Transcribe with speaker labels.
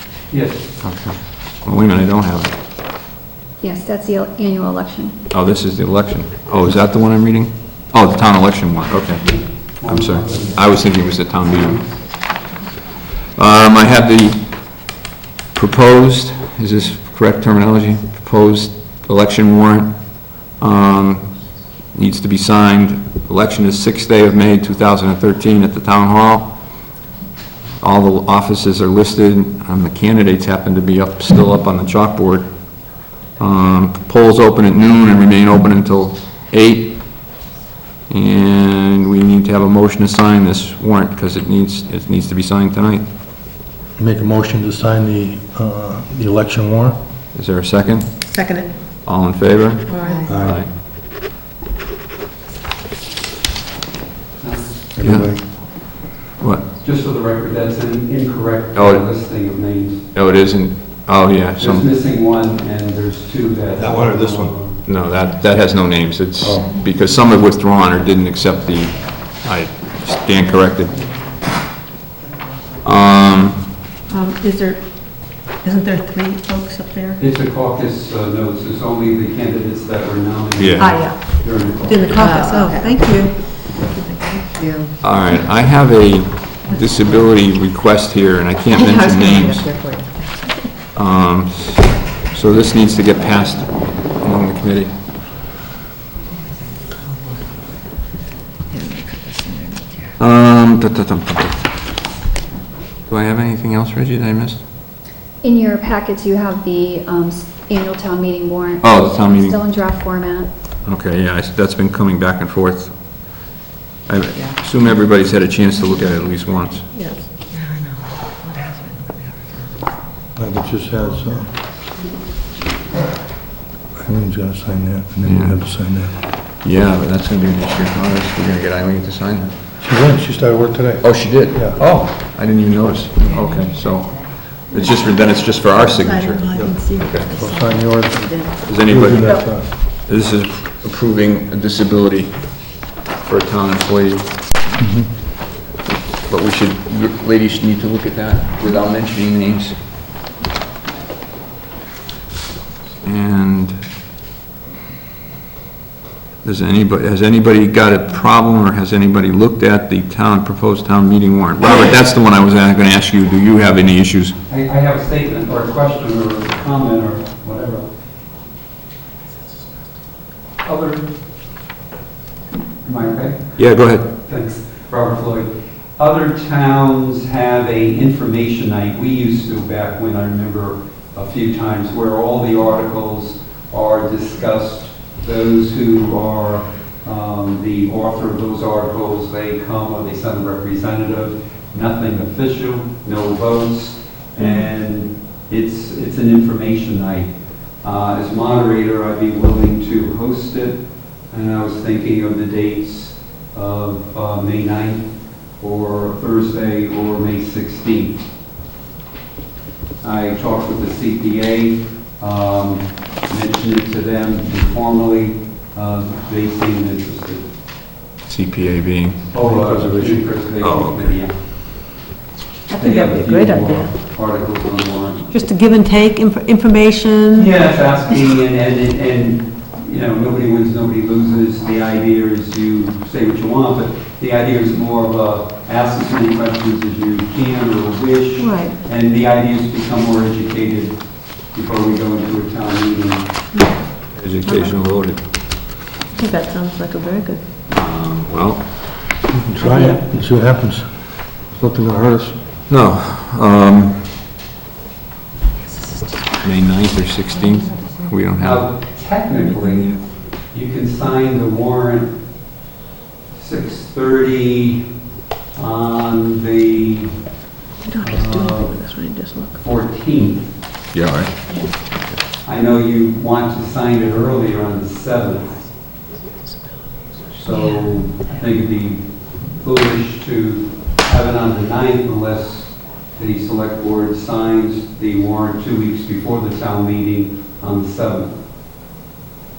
Speaker 1: Yes.
Speaker 2: Okay. Oh, Wait a minute, I don't have it.
Speaker 3: Yes, that's the annual election.
Speaker 2: Oh, this is the election. Oh, is that the one I'm reading? Oh, the town election one, okay. I'm sorry. I was thinking it was the town meeting. Um, I have the proposed, is this correct terminology? Proposed election warrant, um, needs to be signed. Election is sixth day of May, 2013, at the town hall. All the offices are listed, and the candidates happen to be up, still up on the chalkboard. Um, Polls open at noon and remain open until eight. And we need to have a motion to sign this warrant because it needs, it needs to be signed tonight.
Speaker 4: Make a motion to sign the, uh, the election warrant?
Speaker 2: Is there a second?
Speaker 5: Second it.
Speaker 2: All in favor?
Speaker 5: Aye.
Speaker 2: Aye.
Speaker 4: Everybody?
Speaker 2: What?
Speaker 1: Just for the record, that's an incorrect
Speaker 2: Oh, it-
Speaker 1: listing of names.
Speaker 2: Oh, it isn't, oh, yeah,
Speaker 1: There's
Speaker 2: some,
Speaker 1: missing one, and there's two that...
Speaker 4: That one or this one?
Speaker 2: no, that, that has no names. It's
Speaker 4: Oh.
Speaker 2: because some have withdrawn or didn't accept the, I stand corrected. Um,
Speaker 5: Um, Is there, isn't there three folks up there?
Speaker 1: It's a caucus uh, notes, it's only the candidates that were nominated
Speaker 2: Yeah.
Speaker 5: Ah,
Speaker 1: during the
Speaker 5: yeah,
Speaker 1: caucus.
Speaker 5: in the caucus,
Speaker 6: Oh,
Speaker 5: oh,
Speaker 6: okay.
Speaker 5: thank you.
Speaker 6: Yeah.
Speaker 2: All right, I have a disability request here, and I can't mention names. Um, So this needs to get passed along the committee. Um, da, da, dum, dum, dum. Do I have anything else, Reggie, that I missed?
Speaker 3: In your packets, you have the um, s- annual town meeting warrant.
Speaker 2: Oh, the town meeting.
Speaker 3: Still in draft format.
Speaker 2: Okay, yeah, I s- that's been coming back and forth. I assume everybody's had a chance to look at it at least once.
Speaker 5: Yes.
Speaker 4: I think it just has, uh, Eileen's gotta sign that, and then you have to sign that.
Speaker 2: Yeah, but that's gonna be an issue. Oh, that's- We're gonna get Eileen to sign that.
Speaker 4: She went, she started work today.
Speaker 2: Oh, she did?
Speaker 4: Yeah.
Speaker 2: Oh, I didn't even notice. Okay, so, it's just, for then it's just for our
Speaker 5: I
Speaker 2: signature.
Speaker 5: don't know, I didn't see it.
Speaker 4: So sign yours.
Speaker 2: Does anybody,
Speaker 4: You do that, uh,
Speaker 2: this is approving a disability for a town employee. Mm-hmm. But we should, ladies need to look at that without mentioning names. And does anybody, has anybody got a problem or has anybody looked at the town, proposed town meeting warrant? Robert, that's the one I was going to ask you. Do you have any issues?
Speaker 1: I I have a statement or a question or a comment or whatever. Other, am I okay?
Speaker 2: Yeah, go ahead.
Speaker 1: Thanks, Robert Floyd. Other towns have a information night, we used to back when, I remember a few times, where all the articles are discussed. Those who are um, the author of those articles, they come or they send a representative, nothing official, no votes, and it's, it's an information night. Uh, As moderator, I'd be willing to host it, and I was thinking of the dates of uh, May 9th, or Thursday, or May 16th. I talked with the CPA, um, mentioned it to them informally, uh, they seemed interested.
Speaker 2: CPA being.
Speaker 1: Oh, uh, Community Preservation
Speaker 2: Oh, okay.
Speaker 1: Committee, yeah.
Speaker 5: I think that'd be a great idea.
Speaker 1: Articles on the warrant.
Speaker 5: Just a give and take, inf- information.
Speaker 1: Yeah, it's asking, and, and, and, you know, nobody wins, nobody loses. The idea is you say what you want, but the idea is more of a, ask as many questions as you can or wish.
Speaker 5: Right.
Speaker 1: And the idea is to become more educated before we go into a town meeting.
Speaker 2: Educational voted.
Speaker 5: I think that sounds like a very good.
Speaker 2: Um, Well,
Speaker 4: you can Try it, and see what happens. It's Nothing gonna hurt us.
Speaker 2: No. um, May 9th or 16th, we don't have.
Speaker 1: Now, technically, you can sign the warrant 6:30 on the
Speaker 5: You don't have to do anything with this one, you just look.
Speaker 1: 14th.
Speaker 2: Yeah, all right.
Speaker 1: I know you want to sign it earlier on the 7th. So I think it'd be foolish to have it on the 9th unless the select board signs the warrant two weeks before the town meeting on the 7th.